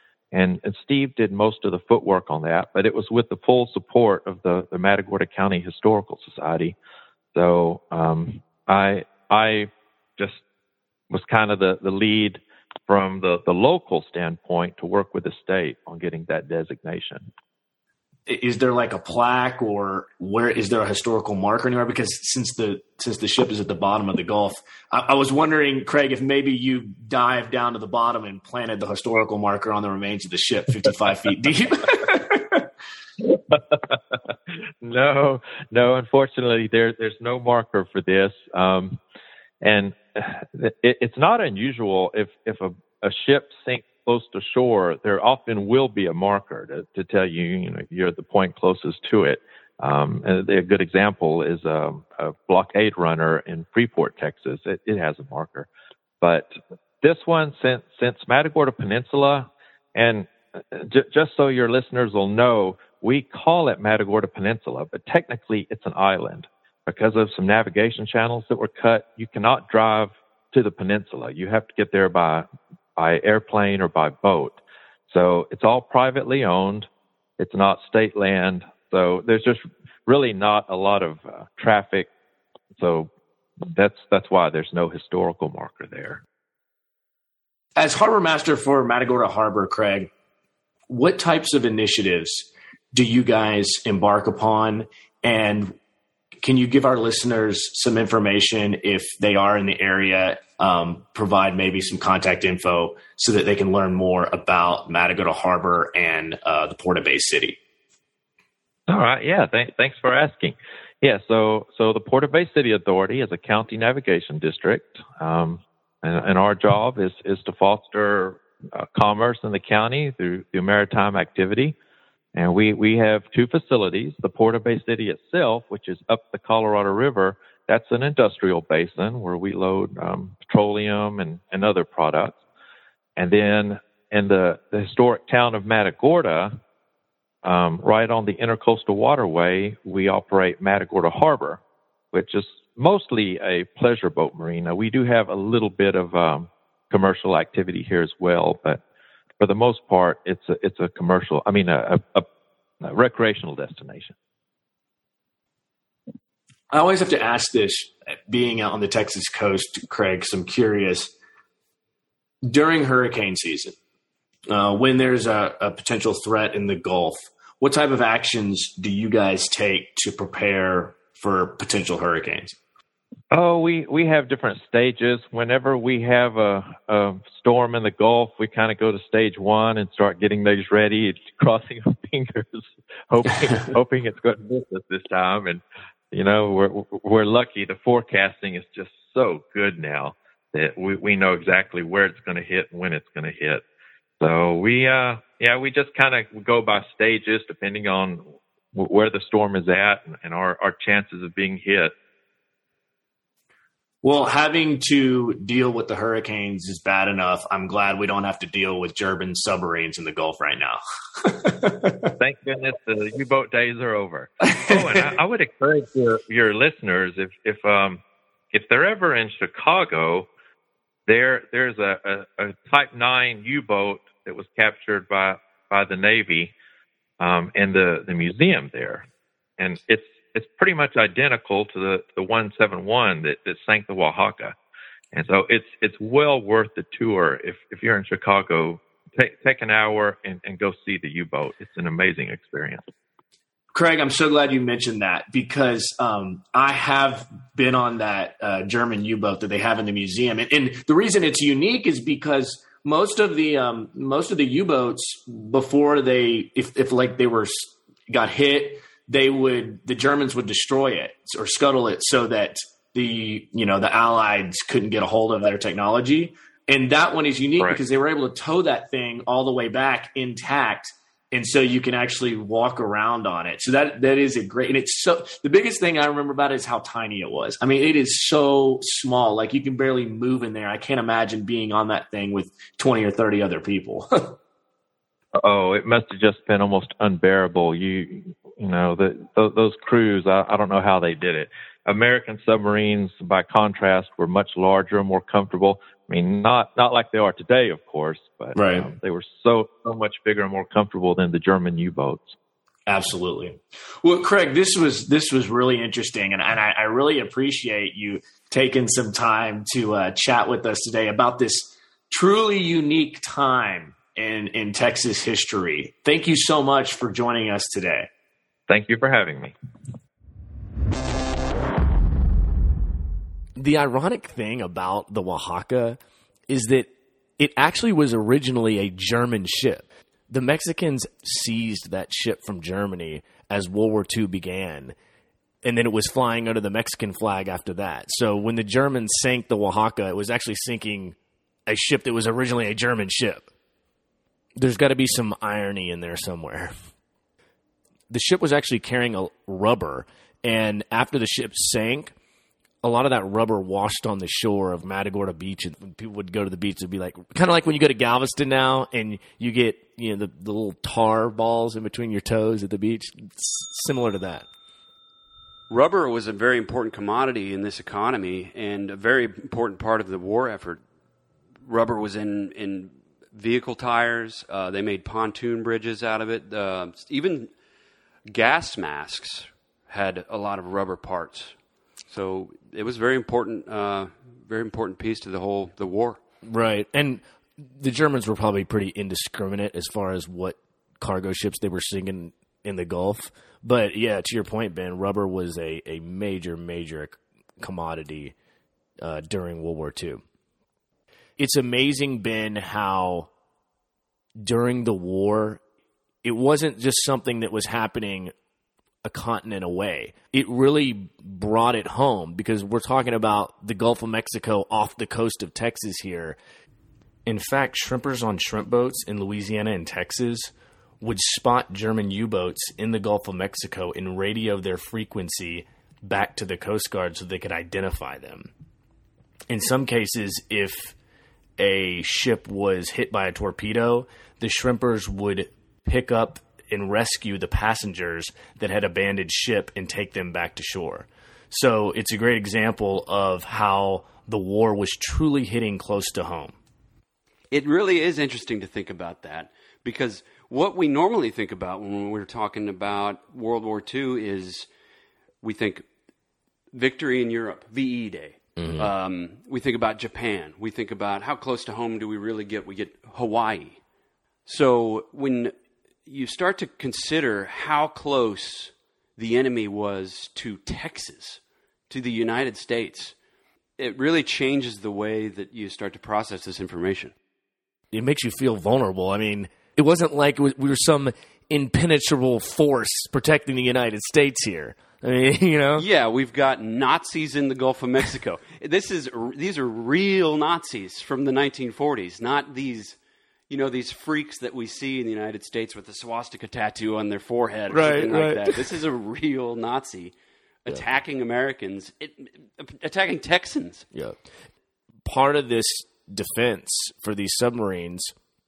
and, and Steve did most of the footwork on that. But it was with the full support of the the Matagorda County Historical Society. So um, I I just was kind of the the lead from the, the local standpoint to work with the state on getting that designation. Is there like a plaque or where is there a historical marker anywhere? Because since the since the ship is at the bottom of the Gulf, I, I was wondering, Craig, if maybe you dived down to the bottom and planted the historical marker on the remains of the ship, fifty five feet deep. no, no. Unfortunately, there, there's no marker for this. Um, and it, it's not unusual if if a, a ship sinks close to shore, there often will be a marker to, to tell you, you know, you're at the point closest to it. Um, a good example is a, a, blockade runner in Freeport, Texas. It, it has a marker, but this one, since since Matagorda Peninsula, and uh, j- just so your listeners will know, we call it Matagorda Peninsula, but technically it's an island because of some navigation channels that were cut, you cannot drive to the peninsula. You have to get there by by airplane or by boat. So it's all privately owned. It's not state land. So there's just really not a lot of uh, traffic. So that's that's why there's no historical marker there. As harbor master for Matagorda Harbor, Craig, what types of initiatives do you guys embark upon and can you give our listeners some information if they are in the area? Um, provide maybe some contact info so that they can learn more about Matagorda Harbor and uh, the Port of Bay City. All right. Yeah. Th- thanks for asking. Yeah. So, so the Port of Bay City Authority is a county navigation district, um, and, and, our job is is to foster uh, commerce in the county through through maritime activity. And we, we have two facilities, the Port of Bay City itself, which is up the Colorado River. That's an industrial basin where we load um, petroleum and, and other products. And then in the, the historic town of Matagorda, um, right on the intercoastal waterway, we operate Matagorda Harbor, which is mostly a pleasure boat marina. We do have a little bit of um, commercial activity here as well, but for the most part, it's a it's a commercial. I mean, a, a, a recreational destination. I always have to ask this, being out on the Texas coast, Craig. So I'm curious. During hurricane season, uh, when there's a, a potential threat in the Gulf, what type of actions do you guys take to prepare for potential hurricanes? Oh, we we have different stages. Whenever we have a, a storm in the Gulf, we kind of go to stage one and start getting those ready, It's crossing our fingers, hoping hoping it's going to miss us this time. And you know, we're we're lucky. The forecasting is just so good now that we we know exactly where it's going to hit and when it's going to hit. So we uh yeah we just kind of go by stages depending on where the storm is at and, and our our chances of being hit. Well, having to deal with the hurricanes is bad enough. I'm glad we don't have to deal with German submarines in the Gulf right now. Thank goodness the U-boat days are over. Oh, and I, I would encourage your, your listeners if if um if they're ever in Chicago, there there's a, a, a Type Nine U-boat that was captured by by the Navy um, in the the museum there, and it's it's pretty much identical to the the 171 that, that sank the Oaxaca, and so it's it's well worth the tour if if you're in Chicago. Take take an hour and, and go see the U-boat. It's an amazing experience. Craig, I'm so glad you mentioned that because um, I have been on that uh, German U-boat that they have in the museum, and, and, the reason it's unique is because most of the um, most of the U-boats before they, if, if like they were got hit they would the Germans would destroy it or scuttle it so that the you know the Allies couldn't get a hold of their technology. And that one is unique right. because they were able to tow that thing all the way back intact, and so you can actually walk around on it. So that that is a great. And it's so the biggest thing I remember about it is how tiny it was. I mean, it is so small, like you can barely move in there. I can't imagine being on that thing with twenty or thirty other people. oh, it must have just been almost unbearable. You you know, the, those, those crews, I, I don't know how they did it. American submarines, by contrast, were much larger, and more comfortable. I mean, not not like they are today, of course, but right. Um, they were so so much bigger and more comfortable than the German U-boats. Absolutely. Well, Craig, this was this was really interesting, and, and I, I really appreciate you taking some time to uh, chat with us today about this truly unique time in in Texas history. Thank you so much for joining us today. Thank you for having me. The ironic thing about the Oaxaca is that it actually was originally a German ship. The Mexicans seized that ship from Germany as World War II began, and then it was flying under the Mexican flag after that. So when the Germans sank the Oaxaca, it was actually sinking a ship that was originally a German ship. There's got to be some irony in there somewhere the ship was actually carrying a rubber, and after the ship sank, a lot of that rubber washed on the shore of Matagorda Beach, and people would go to the beach. It'd be like kind of like when you go to Galveston now, and you get you know the, the little tar balls in between your toes at the beach. It's similar to that. Rubber was a very important commodity in this economy and a very important part of the war effort. Rubber was in in vehicle tires. Uh, they made pontoon bridges out of it. Uh, even gas masks had a lot of rubber parts. So it was very important, uh, very important piece to the whole the war. Right, and the Germans were probably pretty indiscriminate as far as what cargo ships they were sinking in the Gulf. But yeah, to your point, Ben, rubber was a, a major, major commodity uh, during World War II. It's amazing, Ben, how during the war it wasn't just something that was happening a continent away. It really brought it home because we're talking about the Gulf of Mexico off the coast of Texas here. In fact, shrimpers on shrimp boats in Louisiana and Texas would spot German U boats in the Gulf of Mexico and radio their frequency back to the Coast Guard so they could identify them. In some cases, if a ship was hit by a torpedo, the shrimpers would pick up and rescue the passengers that had abandoned ship and take them back to shore. So it's a great example of how the war was truly hitting close to home. It really is interesting to think about that because what we normally think about when we're talking about World War II is we think victory in Europe, VE Day. Um, we think about Japan. We think about how close to home do we really get? We get Hawaii. So when you start to consider how close the enemy was to Texas, to the United States, it really changes the way that you start to process this information. It makes you feel vulnerable. I mean, it wasn't like we were some impenetrable force protecting the United States here. I mean, you know? Yeah, we've got Nazis in the Gulf of Mexico. this is these are real Nazis from the 1940s, not these you know these freaks that we see in the United States with the swastika tattoo on their forehead or Right, something right. like that. This is a real Nazi attacking Americans, it, attacking Texans. Yeah. Part of this defense for these submarines,